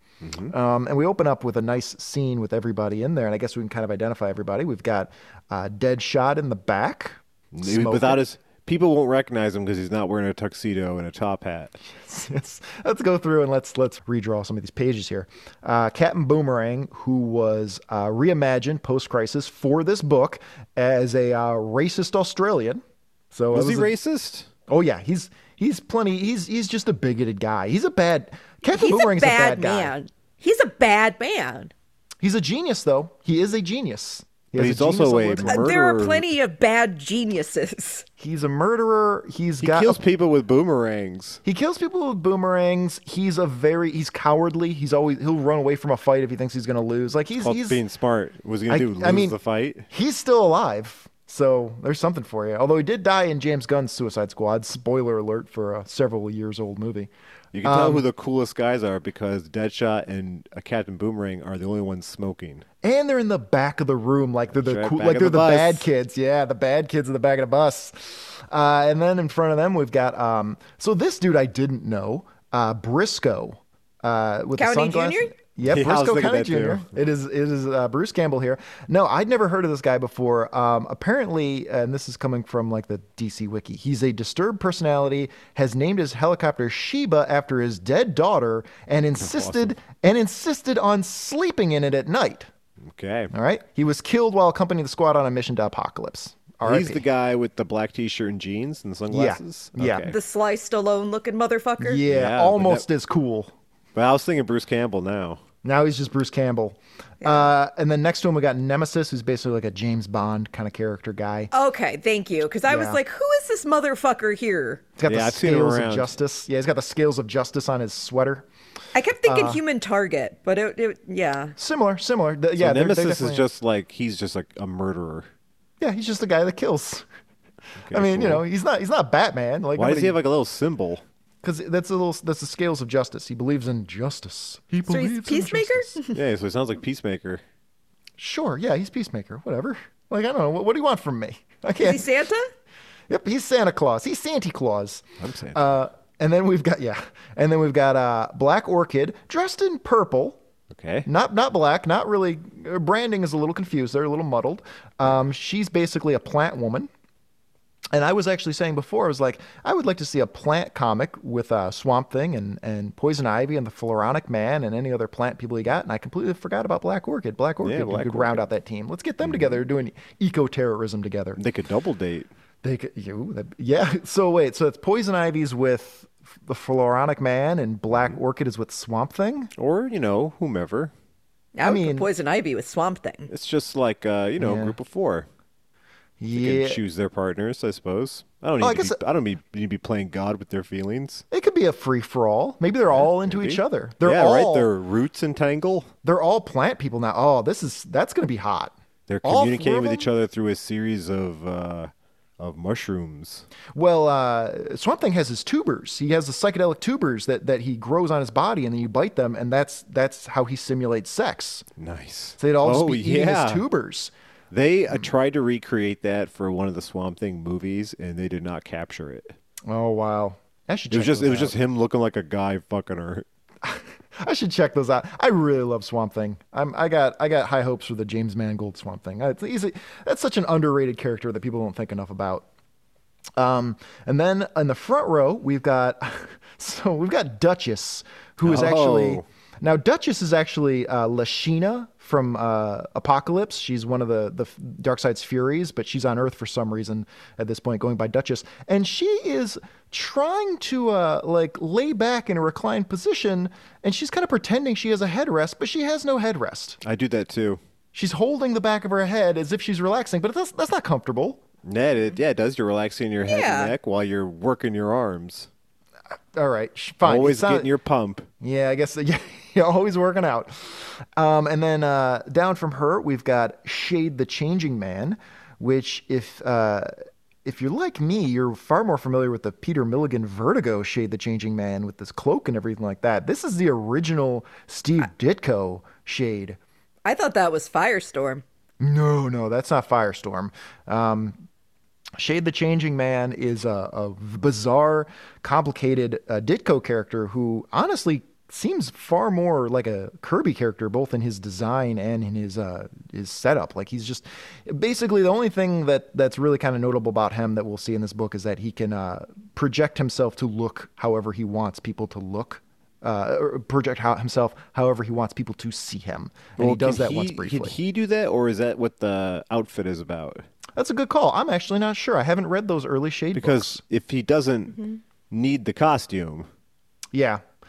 Mm-hmm. Um, and we open up with a nice scene with everybody in there, and I guess we can kind of identify everybody. We've got uh, Deadshot in the back, smoking. Without his, people won't recognize him because he's not wearing a tuxedo and a top hat. let's, let's go through and let's let's redraw some of these pages here. Uh, Captain Boomerang, who was uh, reimagined post crisis for this book as a uh, racist Australian. So it Was he a- racist? Oh yeah, he's he's plenty. He's he's just a bigoted guy. He's a bad Captain He's a Boomerang's bad, a bad guy. man. He's a bad man. He's a genius though. He is a genius. He But has he's a genius also award. a Uh, there are Murderer. plenty of bad geniuses. he's a murderer. He's He got kills a people with boomerangs. He kills people with boomerangs. He's a very he's cowardly. He's always he'll run away from a fight if he thinks he's going to lose. Like he's Called he's being smart. Was he I, gonna do? Lose I mean the fight? He's still alive. So there's something for you. Although he did die in James Gunn's Suicide Squad. Spoiler alert for a several years old movie. You can um, tell who the coolest guys are because Deadshot and uh, Captain Boomerang are the only ones smoking. And they're in the back of the room, like they're the That's right, cool, back like of they're the, the bus. bad kids. Yeah, the bad kids in the back of the bus. Uh, and then in front of them, we've got um. So this dude I didn't know, uh, Briscoe, uh, with the County sunglasses. Jr.? Yep, Yeah, I was Briscoe thinking County that too. Jr. It is it is uh, Bruce Campbell here. No, I'd never heard of this guy before. Um, apparently, and this is coming from like the DC Wiki. He's a disturbed personality. Has named his helicopter Sheba after his dead daughter, and insisted and insisted on sleeping in it at night. Okay. All right, he was killed while accompanying the squad on a mission to Apocalypse. All right, He's the guy with the black T-shirt and jeans and yeah, sunglasses. yeah. Okay. The Sly Stallone looking motherfucker. yeah, Yeah, but almost that- as cool. But I was thinking Bruce Campbell now. Now he's just Bruce Campbell. Uh, and then next to him, we got Nemesis, who's basically like a James Bond kind of character guy. Okay, thank you. Because I was Yeah. like, who is this motherfucker here? He's got Yeah, the I've seen him scales of around. justice. Yeah, he's got the scales of justice on his sweater. I kept thinking Uh, human target, but it, it yeah. Similar, similar. The- yeah, they're- So they're Nemesis definitely- is just like he's just like a murderer. yeah. He's just the guy that kills. I Okay, mean, you cool. know, he's not he's not Batman. Like Why does he have like a little symbol? Because that's a little that's the scales of justice. He believes in justice. He So he's believes in peacemaker? justice. yeah, so it sounds like Peacemaker. Sure, yeah, he's peacemaker. Whatever. Like I don't know. What, what do you want from me? I Is can't. he Santa? Yep, he's Santa Claus. He's Santa Claus. I'm saying. Uh, and then we've got yeah, and then we've got uh, Black Orchid dressed in purple. okay. Not not black. Not really. Her branding is a little confused. They're a little muddled. Um, she's basically a plant woman. And I was actually saying before, I was like, I would like to see a plant comic with uh, Swamp Thing and, and Poison Ivy and the Floronic Man and any other plant people you got. And I completely forgot about Black Orchid. Black Orchid Black could round out that team. Let's get them together doing eco terrorism together. They could double date. They could, you, that, yeah. So wait, so it's Poison Ivy's with the Floronic Man and Black Orchid is with Swamp Thing? Or, you know, whomever. I, would put mean- poison ivy with swamp thing. It's just like uh, you know, Yeah. a group of four. They Yeah. can choose their partners, I suppose. I don't need Oh, I to guess- be, I don't need, need to be playing God with their feelings. It could be a free for all. Maybe they're all into each other. They're yeah, all right. Their roots entangle. they're all plant people now. Oh, this is that's going to be hot. They're All communicating four with of each other through a series of uh, of mushrooms. Well, uh, Swamp Thing has his tubers. He has the psychedelic tubers that, that he grows on his body, and then you bite them, and that's that's how he simulates sex. Nice. So they'd all oh, just be eating yeah. his tubers. They uh, tried to recreate that for one of the Swamp Thing movies, and they did not capture it. Oh wow, I should. It was check just it those was out. just him looking like a guy fucking her. I should check those out. I really love Swamp Thing. I'm I got I got high hopes for the James Mangold Swamp Thing. It's easy. That's such an underrated character that people don't think enough about. Um, and then in the front row we've got so we've got Duchess, who is actually Oh. Now, Duchess is actually uh, Lashina from uh, Apocalypse. She's one of the the Darkseid's Furies, but she's on Earth for some reason at this point, going by Duchess, and she is trying to uh, like lay back in a reclined position, and she's kind of pretending she has a headrest, but she has no headrest. I do that too. She's holding the back of her head as if she's relaxing, but that's that's not comfortable. Yeah, it, yeah, it does. You're relaxing your head Yeah. and neck while you're working your arms. All right, sh- fine. Always It's not- getting your pump. Yeah, I guess yeah, you're always working out. Um, and then uh, down from her, we've got Shade the Changing Man, which if uh, if you're like me, you're far more familiar with the Peter Milligan Vertigo Shade the Changing Man with this cloak and everything like that. This is the original Steve Ditko Shade. I thought that was Firestorm. No, no, that's not Firestorm. Um, Shade the Changing Man is a, a bizarre, complicated uh, Ditko character who honestly seems far more like a Kirby character, both in his design and in his uh, his setup. Like he's just basically the only thing that that's really kind of notable about him that we'll see in this book is that he can uh, project himself to look however he wants people to look. Uh, or project how, himself however he wants people to see him, and Well, he does can that once he- briefly. Can he do that, or is that what the outfit is about? That's a good call. I'm actually not sure. I haven't read those early shade Because books. if he doesn't Mm-hmm. need the costume, Yeah.